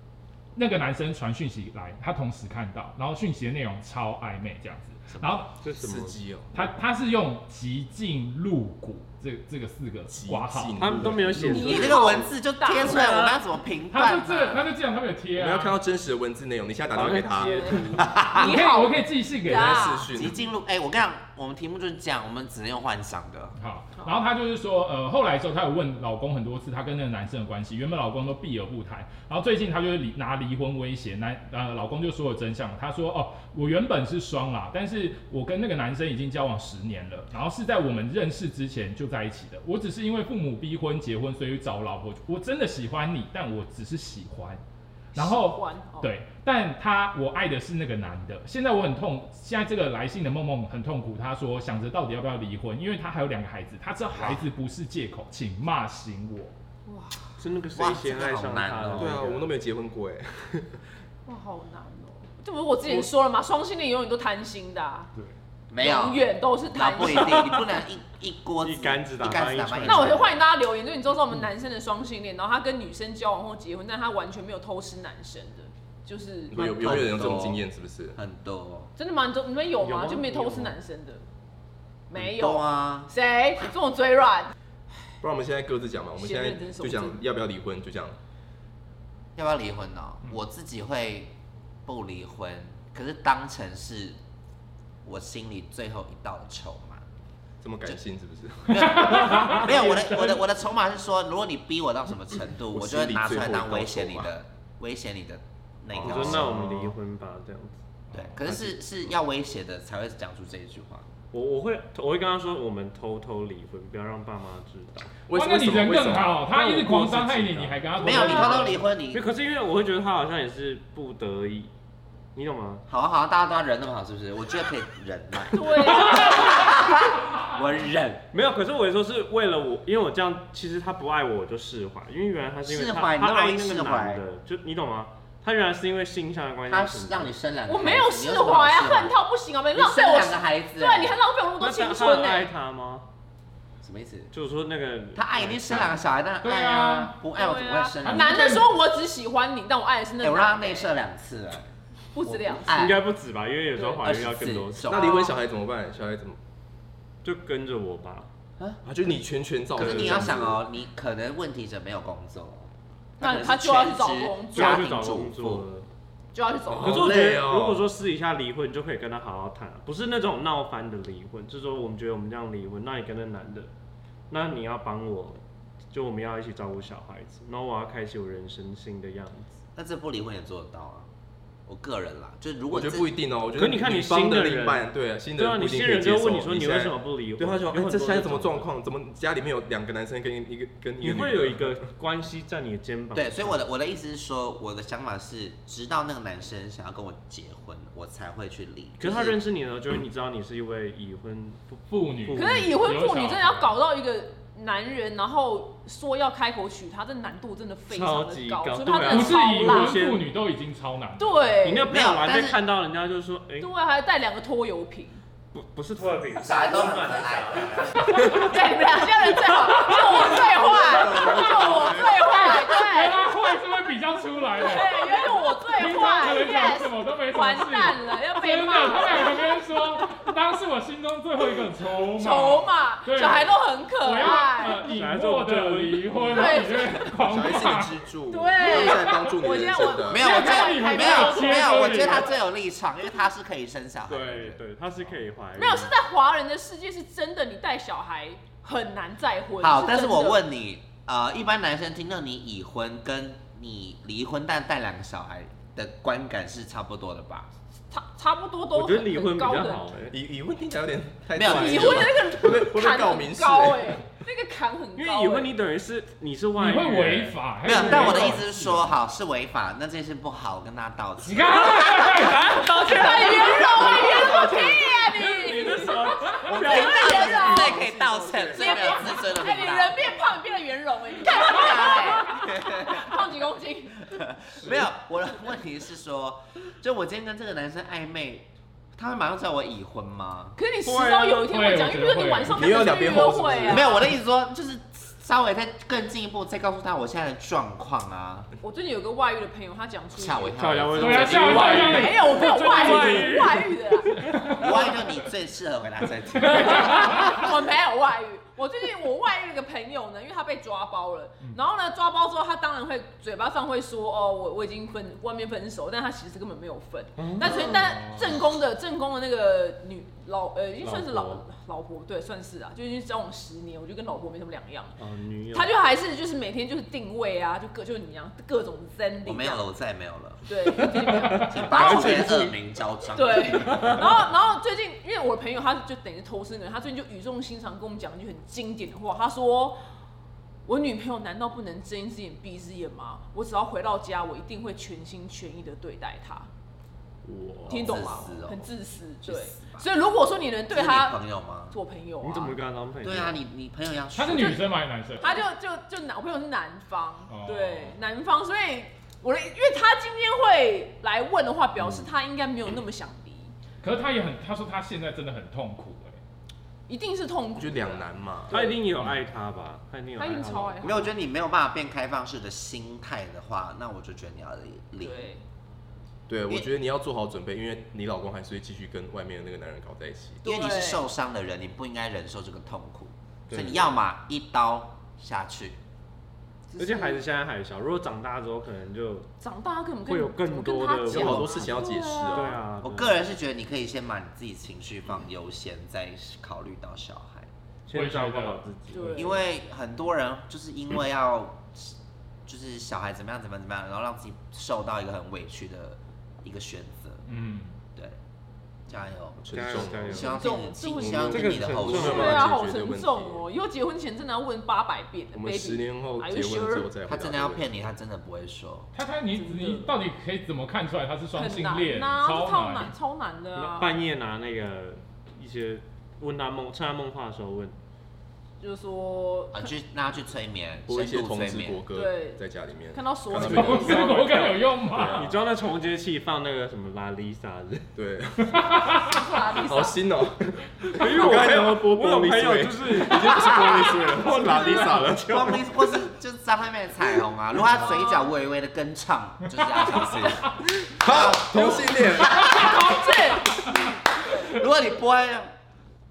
那个男生传讯息来，她同时看到，然后讯息的内容超暧昧这样子，然后这是什司么？机哦，他他是用极尽入骨这这个四个极挂号尽，他们都没有写你出那个文字就贴出来，我们要怎么评他断就这个他呢？就这样，他没有贴我啊。们要看到真实的文字内容，你现在打电话给他，我可以我可以寄信给他。他视极讯。进入，哎，我跟你讲，我们题目就是这样，我们只能用幻想的。好，然后她就是说，呃，后来的时候，她有问老公很多次，她跟那个男生的关系，原本老公都避而不谈，然后最近她就是离拿离婚威胁，男呃老公就说了真相，她说哦，我原本是双啦，但是我跟那个男生已经交往十年了，然后是在我们认识之前就在一起的，我只是因为父母逼婚结婚，所以找老婆，我真的喜欢你，但我只是喜欢，然后喜欢哦对，但他我爱的是那个男的。现在我很痛，现在这个来信的梦梦很痛苦。她说想着到底要不要离婚，因为她还有两个孩子，她知道孩子不是借口，请骂醒我。是那个谁先爱哇这个好上他难哦的那个？对啊，我们都没有结婚过哎。哇，好难哦。这不是我之前说了吗？双性恋永远都贪心的啊、对，没有永，远都是那贪不一心。定，你不能一一锅一竿子打翻一竿一船人那我就欢迎大家留言，就你知道我们男生的双性恋，然后他跟女生交往或结婚，但他完全没有偷吃男生的，就是有有没有人有这种经验？是不是？很多，真的吗？你都你们有有吗？吗就没偷吃男生的？没很多有。啊，谁？这种嘴软？不然我们现在各自讲嘛。我们现在先认真就讲守正要不要离婚，就这样。要不要离婚呢？嗯我自己会不离婚，可是当成是我心里最后一道筹码。这么感性是不是？啊没有，我的我的我的筹码是说，如果你逼我到什么程 度，我就会拿出来当威胁你的威胁你的那我个。说那我们离婚吧，这样子。对，可是是是要威胁的才会讲出这一句话。我我会我会跟他说，我们偷偷离婚，不要让爸妈知道。为哇，什那你为什么人为什更么好，他一直狂伤害你，啊那我你还跟他没有，你偷他偷离婚，你没有可是因为我会觉得他好像也是不得已，你懂吗？好啊好啊，大家都要人那么好，是不是？我觉得可以忍 耐，对啊， 我忍。没有，可是我也说是为了我，因为我这样，其实他不爱我，我就释怀，因为原来他是因为释怀他你那他么爱容易那释个怀男的，就你懂吗？他原来是因为性向的关系，他什么的让你生两个孩子，我没有释你什么好怀啊，释怀恨到不行啊，没你浪费生我两个孩子，对啊，你还浪费我那么多那青他春他呢、爱他吗？什么意思？就是说那个嗯他爱一定生两个小孩，但对爱啊啊，不爱我怎么会生对啊两个？男的说我只喜欢你，但我爱的是那哎个我让他男内的，射两次了，不止两次。爱应该不止吧，因为有时候怀二孕要十更多，次，那离婚小孩怎么办？小孩怎么？就跟着我吧。啊，就你全权照顾。可是你要想，哦，你可能问题者没有工作，那可能是他就要全去找职工家作最后就庭啊找主工作妇，了。就要去走。哦可是我觉累得，哦如果说私底下离婚，你就可以跟他好好谈，啊不是那种闹翻的离婚，就是说我们觉得我们这样离婚，那你跟那男的，那你要帮我，就我们要一起照顾小孩子，然后我要开启我人生新的样子。那这不离婚也做得到啊。我个人啦，就是如果我觉得这不一定哦。我觉得可你看你女方新的的另一人半，对啊，新的对啊，人不你一定可新以人接就受问你说你现在为什么不离婚？对，他就说，有很哎，多这现在怎么种状？况？怎么家里面有两个男生跟一个跟一你个女的？会有一个关系在你的肩膀。对，所以我的我的意思是说，我的想法是，直到那个男生想要跟我结婚，我才会去离。可是他就认识你的时候，就是你知道你是一位已婚不妇女，可是已婚妇女真的要搞到一个男人，然后说要开口娶她，这难度真的非常超的级高，高所以她对真啊不的是超已婚烂。妇女都已经超难。你对那，朋友没有完但被是看到人家就说，哎、对，啊还带两个拖油瓶。不不是托尔饼，小孩都很可爱，对，你们俩现在人最好，就我最坏，就我最坏，原对。来坏是会比较出来的，对，原来我最平常可能讲坏什么都没什么，yes，完事。蛋了，要被真的，骂他。两个跟说，他是我心中最后一个 筹码。筹码，对小孩都很可我要爱。呃隐没的离婚，然后你就会狂小孩是你骂。支柱，对没有在帮助你我人现在生我的没。有，我觉现在得你没很有了没有，解我觉得他最有立场，因为他是可以生小孩的对人。对，他是可以怀孕。没有，是在华人的世界是真的，你带小孩很难再婚。好，真但是的我，问你，呃，一般男生听到你已婚跟你离婚但带两个小孩的观感是差不多的吧？差差不多都我觉得离很婚比高较的好哎，已已婚听起来有点太没有短了离婚的那会不会会个不会坎告欸民很事高哎，那个坎很高因哎。为已婚你等于是你是外你遇哎，会违法，没有还，但我的意思是说，好是违法，那这件事不好，我跟大家道你歉。看，道歉，很圆融啊，圆融个屁你啊这什么？我可以道真的歉，这可以道歉，你！最没有自尊的哎，你频人道。变胖，你变得圆融哎，你看他哎，胖几公斤？没有，我的问题是说，就我今天跟这个男生暧昧，他会马上知道我已婚吗？可是你迟早有一天会讲，因为比如说你晚上你又要两边约吼是不会是啊。没有，我的意思说，就是稍微再更进一步，再告诉他我现在的状况啊，我最近有个外遇的朋友，他讲出吓我一跳。跳下位对啊，吓我一跳，让没你有，我没有外遇，对外遇的啦，我爱就你最适合回答这 题。我没有外遇。我最近我外遇了一个朋友呢，因为他被抓包了，然后呢抓包之后，他当然会嘴巴上会说哦，我我已经分外面分手，但他其实根本没有分。那所以但正宫的正宫的那个女老呃，已经算是老老婆老婆对，算是啊，就已经交往十年，我就跟老婆没什么两样。 哦，女友，他就还是就是每天就是定位啊，就各就是你一样各种真理。我没有了，我再也没有了，对，就是没有请把我的恶名昭彰。对，然后然后最近，因为我朋友他就等于是偷生的人，他最近就语重心长跟我们讲一句很经典的话，他说：“我女朋友难道不能睁一只眼闭一只眼吗？我只要回到家，我一定会全心全意的对待她。”我听懂吗自私？哦很自私，去对死。吧所以如果说你能这对是你她朋友吗？做朋友啊，你怎么会跟他当朋友？对啊，你你朋友要他是女生吗？还是男生？他就就就男，我朋友是男方，哦对，男方，所以我的，因为他今天会来问的话，表示他应该没有那么想离，可是他也很，他说他现在真的很痛苦哎，一定是痛我苦的觉得两，难嘛。他一定也有爱他吧？他一定有他爱一定他超吧爱他，没有，我觉得你没有办法变开放式的心态的话，那我就觉得你要离。对，对，我觉得你要做好准备，因为你老公还是会继续跟外面的那个男人搞在一起。因为你对是受伤的人，你不应该忍受这个痛苦，对所以你要嘛一刀下去，而且孩子只是现在还小，如果长大之后可能就长大根本跟会有更怎么多的跟他讲有啊好多事情要解释对哦。啊。嗯我对个人是觉得你可以先把你自己情绪放优先，再考虑到小孩，先照顾好自己，对因为很多人就是因为要，就是小孩怎么样怎么样怎么样，然后让自己受到一个很委屈的一个选择，嗯，对，加油，沉重加油加油希望听你这种希望听你的后这个续很重。对啊，好解决的沉问题重哦，以后结婚前真的要问八百遍的我们十，baby，年后 Are 结 you 婚之后再回答他真的要骗这个问题。你，他真的不会说。他他你真的你到底可以怎么看出来他是双很性恋？难呐，这超难 难，。超难的啊，半夜拿那个一些问他梦，趁他梦话的时候问，就是说啊，去让他去催眠，播一些深度同催志国眠。歌对在家里面，看到所有看的到那同个志国歌有用你吗？知道那重接器放那个什么拉丽莎的？对， 是啊丽莎好新 哦。 因为我我刚才朋想要友，播我有玻璃朋友碎就是已经不是玻璃碎了，是拉丽莎了。或是或是就是张惠妹的彩虹啊，如果她嘴角微微的跟 唱，就是阿信斯。好， 同性 恋。如果你播